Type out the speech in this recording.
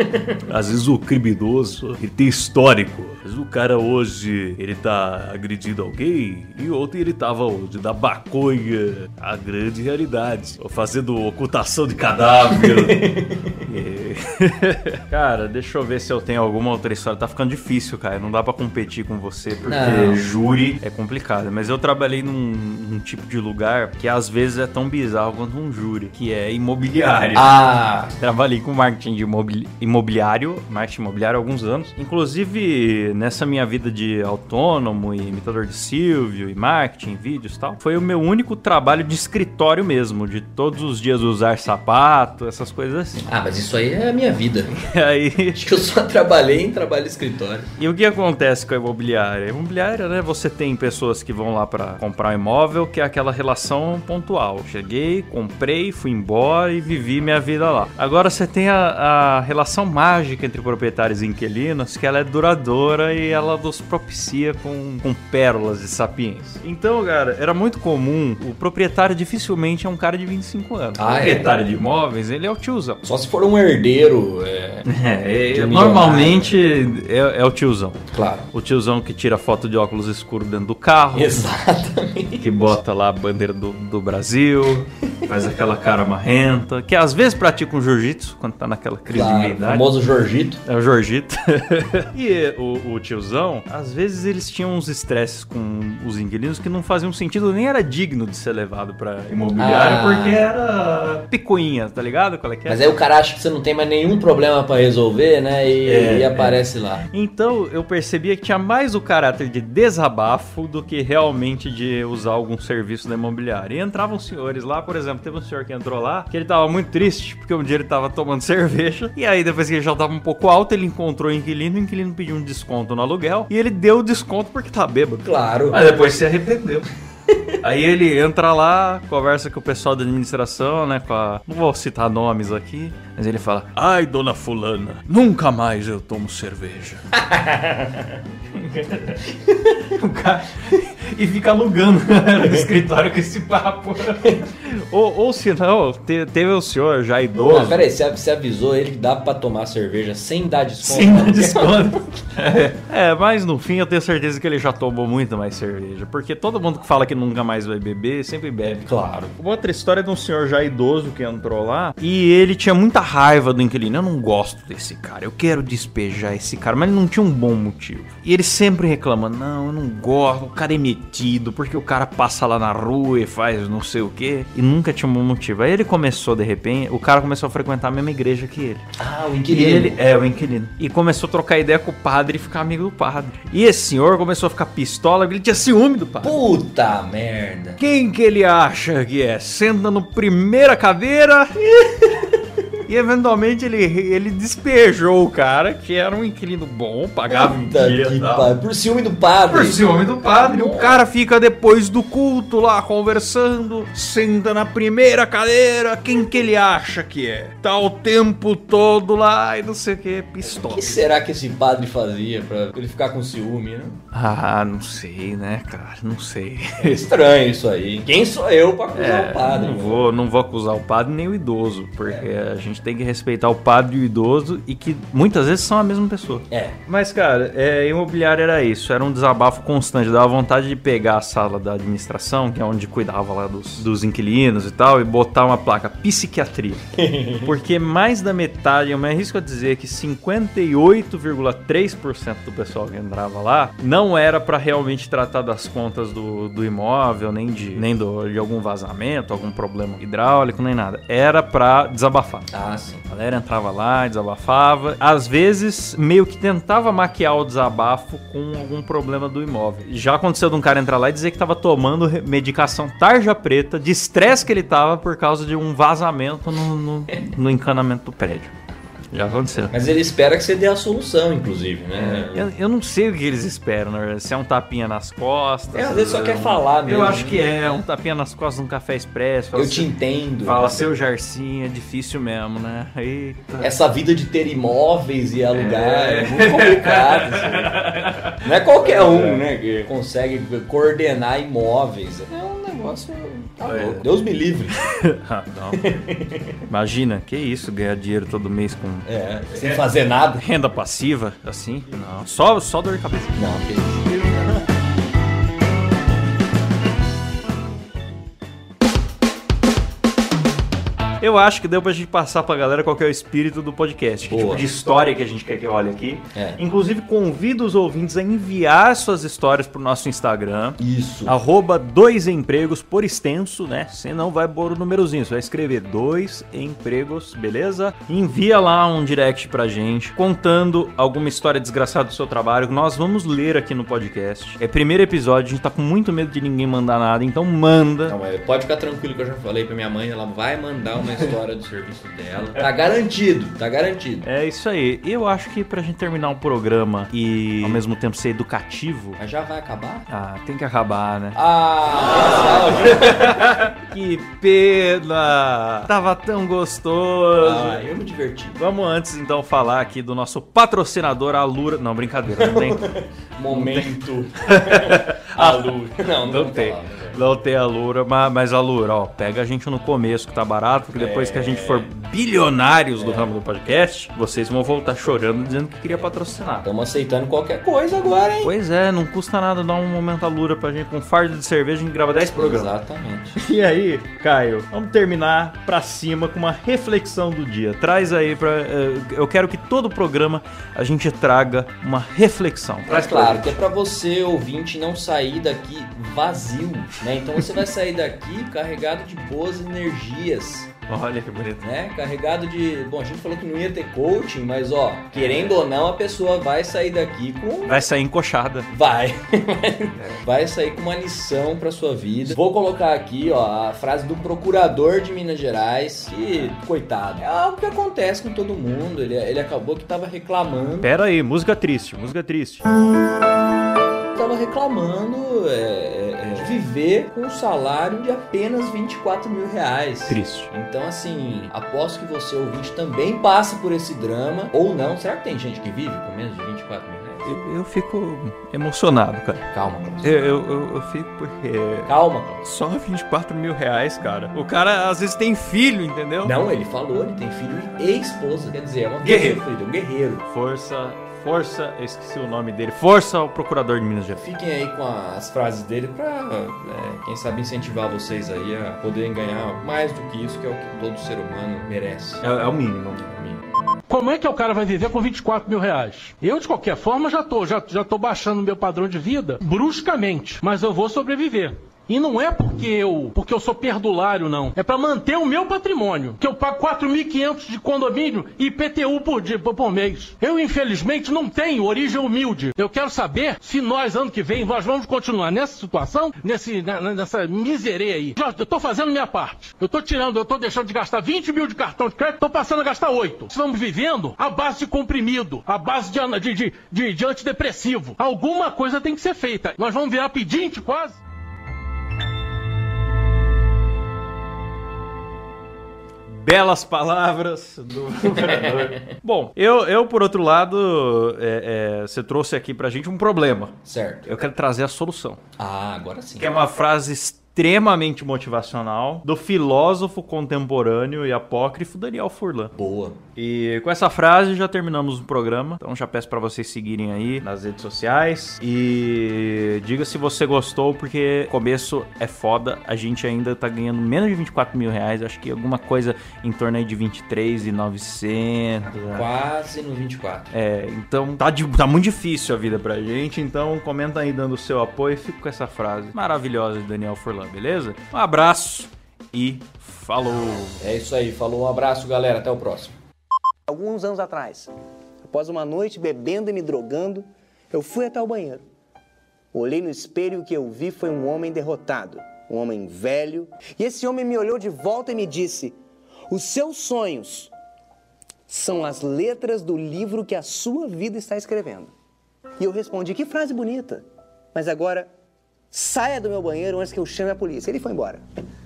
Às vezes o criminoso, ele tem histórico. Às vezes o cara hoje, ele tá agredindo alguém e ontem ele tava hoje da baconha. A grande realidade. Fazendo ocultação de cadáver. Cara, deixa eu ver se eu tenho alguma outra história. Tá ficando difícil, cara. Não dá pra competir com você porque Não. júri é complicado. Mas eu trabalhei num, num tipo de lugar que às vezes é tão bizarro quanto um júri, que é imobiliário. Ah, Trabalhei com marketing de imobili- imobiliário, marketing imobiliário há alguns anos. Inclusive, nessa minha vida de autônomo e imitador de Silvio e marketing, vídeos e tal, foi o meu único trabalho de escritório mesmo, de todos os dias usar sapato, essas coisas assim. ah, mas isso aí é a minha vida. E aí, Acho que eu só trabalhei em trabalho escritório. E o que acontece com a imobiliária? A imobiliária, né? Você tem pessoas que vão lá pra comprar um imóvel, que é aquela relação pontual. Cheguei, comprei, fui embora e vivi minha vida lá. Agora você tem a, a relação mágica entre proprietários e inquilinos, que ela é duradoura e ela nos propicia com, com pérolas de sapiência. Então, cara, era muito comum. O proprietário dificilmente é um cara de 25 anos. Ah, o é? De imóveis, ele é o tiozão. Só se for um herdeiro. É, É, De um normalmente é, é o tiozão. claro. O tiozão que tira foto de óculos escuros dentro do carro. Exatamente. Que bota lá a bandeira do, do Brasil, faz aquela cara marrenta, que às vezes pratica um jiu-jitsu quando tá naquela crise de Claro, meia-idade. famoso Jorgito. É o Jorgito. e o, o tiozão, às vezes eles tinham uns estresses com os inquilinos que não faziam sentido, nem era digno de ser levado pra imobiliária, Ah. porque era picuinha, tá ligado? Qual é que é? Mas aí o cara acha que você não tem mais nenhum problema pra resolver, né? E, É, e aparece lá. Então eu percebia que tinha mais o caráter de desabafo do que realmente de usar algum serviço da imobiliária. E entravam senhores lá, por exemplo, teve um senhor que entrou lá que ele tava muito triste porque um dia ele tava tomando cerveja e aí depois que ele já tava um pouco alto, ele encontrou o inquilino, o inquilino pediu um desconto no aluguel e ele deu o desconto porque tá bêbado. Claro. Mas depois se arrependeu. Aí ele entra lá, conversa com o pessoal da administração, né? Com a... Não vou citar nomes aqui, mas ele fala: Ai, dona Fulana, nunca mais eu tomo cerveja. o cara... E fica alugando no escritório com esse papo. Ou, ou se não, te- teve o senhor já idoso. peraí, você, você avisou ele que dá pra tomar cerveja sem dar desconto? Sem dar desconto. É, é, mas no fim eu tenho certeza que ele já tomou muito mais cerveja. Porque todo mundo que fala que nunca mais vai beber, sempre bebe. Claro. Uma outra história é de um senhor já idoso que entrou lá e ele tinha muita raiva do inquilino. Eu não gosto desse cara, eu quero despejar esse cara, mas ele não tinha um bom motivo. E ele sempre reclama: não, eu não gosto, o cara é metido, porque o cara passa lá na rua e faz não sei o que. E nunca tinha um bom motivo. Aí ele começou, de repente, o cara começou a frequentar a mesma igreja que ele. Ah, o E inquilino. ele, é, o inquilino. E começou a trocar ideia com o padre e ficar amigo do padre. E esse senhor começou a ficar pistola, porque ele tinha ciúme do padre. Puta merda. Quem que ele acha que é? Senta no primeira cadeira e eventualmente ele, ele despejou o cara, que era um inquilino bom, pagava em dia que e pariu. Por ciúme do padre. Por ciúme do padre, o cara fica depois do culto lá conversando, senta na primeira cadeira, quem que ele acha que é? Tá o tempo todo lá e não sei o que, O pistola. que será que esse padre fazia pra ele ficar com ciúme, né? Ah, não sei, né, cara, não sei. É estranho isso aí. Quem sou eu pra acusar É, o padre? não mano? vou, não vou acusar o padre nem o idoso, porque a gente gente tem que respeitar o padre e o idoso e que muitas vezes são a mesma pessoa. É. Mas, cara, é, imobiliário era isso, era um desabafo constante. Dava vontade de pegar a sala da administração, que é onde cuidava lá dos, dos inquilinos e tal, e botar uma placa psiquiatria. Porque mais da metade, eu me arrisco a dizer que 58,3% do pessoal que entrava lá não era pra realmente tratar das contas do, do imóvel, nem, de, nem do, de algum vazamento, algum problema hidráulico, nem nada. Era pra desabafar. Ah, sim. A galera entrava lá, desabafava. Às vezes, meio que tentava maquiar o desabafo com algum problema do imóvel. Já aconteceu de um cara entrar lá e dizer que tava tomando medicação tarja preta de estresse que ele tava por causa de um vazamento no, no, no encanamento do prédio. Já aconteceu. Mas ele espera que você dê a solução, inclusive, né? Eu, eu não sei o que eles esperam, verdade. Se é um tapinha nas costas. É, às vezes só é quer um- falar mesmo. Eu acho que é, um tapinha nas costas num café expresso. Eu te assim- entendo. Fala seu Jarcinho, é difícil mesmo, né? Eita. Essa vida de ter imóveis e alugar é, É. muito complicado. assim. Não é qualquer um, né, que consegue coordenar imóveis. É um negócio. Tá É. Deus me livre. Ah. Imagina, que isso, ganhar dinheiro todo mês com É, sem fazer nada. renda passiva, assim? Não, só, só dor de cabeça. Não, que isso. Eu acho que deu pra gente passar pra galera qual é o espírito do podcast. Que Boa. tipo de história que a gente quer que olhe aqui. É. Inclusive, convido os ouvintes a enviar suas histórias pro nosso Instagram. Isso. Arroba dois empregos por extenso, né? Você não vai pôr o númerozinho, você vai escrever dois empregos, beleza? Envia lá um direct pra gente, contando alguma história desgraçada do seu trabalho, nós vamos ler aqui no podcast. É primeiro episódio, a gente tá com muito medo de ninguém mandar nada, então manda. Não, mas pode ficar tranquilo que eu já falei pra minha mãe, ela vai mandar uma história do serviço dela. Tá garantido, tá garantido. É isso aí. Eu acho que pra gente terminar um programa e ao mesmo tempo ser educativo. Mas já vai acabar? Ah, tem que acabar, né? Ah, Que pena! Tava tão gostoso. ah, eu me diverti. Vamos antes então falar aqui do nosso patrocinador Alura. Não, brincadeira, não tem. Momento. Ah, Alura. Não, não, Não tem. falar? Não tem Alura, mas, mas Alura, ó, pega a gente no começo que tá barato, porque depois que a gente for bilionários do ramo do podcast, vocês vão voltar chorando dizendo que queria patrocinar. Estamos aceitando qualquer coisa agora, hein? Pois é, não custa nada dar um momento Alura pra gente com um fardo de cerveja, a gente grava 10 programas. Exatamente. E aí, Caio, vamos terminar pra cima com uma reflexão do dia. Traz aí pra. eh, Eu quero que todo programa a gente traga uma reflexão. Mas Traz pra claro, que é pra você, ouvinte, não sair daqui vazio, né? Então você vai sair daqui carregado de boas energias, Olha que bonito. né? Carregado de... Bom, a gente falou que não ia ter coaching, mas ó, querendo ou não, a pessoa vai sair daqui com... Vai sair encoxada. Vai. Vai sair com uma lição pra sua vida. Vou colocar aqui, ó, a frase do procurador de Minas Gerais, que, coitado, é algo que acontece com todo mundo. Ele, ele acabou que tava reclamando. Pera aí, música triste, música triste. Tava reclamando é, é, é, viver com um salário de apenas 24 mil reais. Triste. Então, assim, aposto que você, ouvinte, também passa por esse drama. Ou não. Será que tem gente que vive com menos de 24 mil reais? Eu, eu fico emocionado, cara. Calma, Klaus. Eu, eu, eu- fico porque. Calma, Klaus. Só 24 mil reais, cara. O cara às vezes tem filho, entendeu? Não, ele falou, ele tem filho e esposa. Quer dizer, é uma Guerreiro. vida sofrida, um guerreiro. Força, força, eu esqueci o nome dele. Força ao procurador de Minas Gerais. Fiquem aí com as frases dele pra, é, quem sabe, incentivar vocês aí a poderem ganhar mais do que isso, que é o que todo ser humano merece. É, é o mínimo. Como é que o cara vai viver com 24 mil reais? Eu, de qualquer forma, já tô, já, já tô baixando meu padrão de vida bruscamente, mas eu vou sobreviver. E não é porque eu, porque eu sou perdulário, não. É para manter o meu patrimônio. Que eu pago 4.500 de condomínio e IPTU por, dia, por, mês. Eu, infelizmente, não tenho origem humilde. Eu quero saber se nós, ano que vem, nós vamos continuar nessa situação, nesse, nessa miseria aí. Eu tô fazendo minha parte. Eu tô tirando, eu tô deixando de gastar 20 mil de cartão de crédito, tô passando a gastar 8. Estamos vivendo à base de comprimido, à base de, de, de, de antidepressivo. Alguma coisa tem que ser feita. Nós vamos virar pedinte quase. Belas palavras do procurador. Bom, eu, eu, por outro lado, é, é, você trouxe aqui pra gente um problema. Certo. Eu quero trazer a solução. Ah, agora sim. Que é uma frase extremamente motivacional do filósofo contemporâneo e apócrifo Daniel Furlan. Boa. E com essa frase já terminamos o programa. Então já peço para vocês seguirem aí nas redes sociais e diga se você gostou, porque começo é foda. A gente ainda tá ganhando menos de 24 mil reais. Acho que alguma coisa em torno aí de 23 e 900. Quase no 24. É, então tá, de- tá muito difícil a vida pra gente. Então comenta aí dando o seu apoio. Fico com essa frase maravilhosa de Daniel Furlan, beleza? Um abraço e falou! É isso aí. Falou, um abraço, galera. Até o próximo. Alguns anos atrás, após uma noite bebendo e me drogando, eu fui até o banheiro. Olhei no espelho e o que eu vi foi um homem derrotado, um homem velho. E esse homem me olhou de volta e me disse: Os seus sonhos são as letras do livro que a sua vida está escrevendo. E eu respondi: Que frase bonita! Mas agora, saia do meu banheiro antes que eu chame a polícia. Ele foi embora.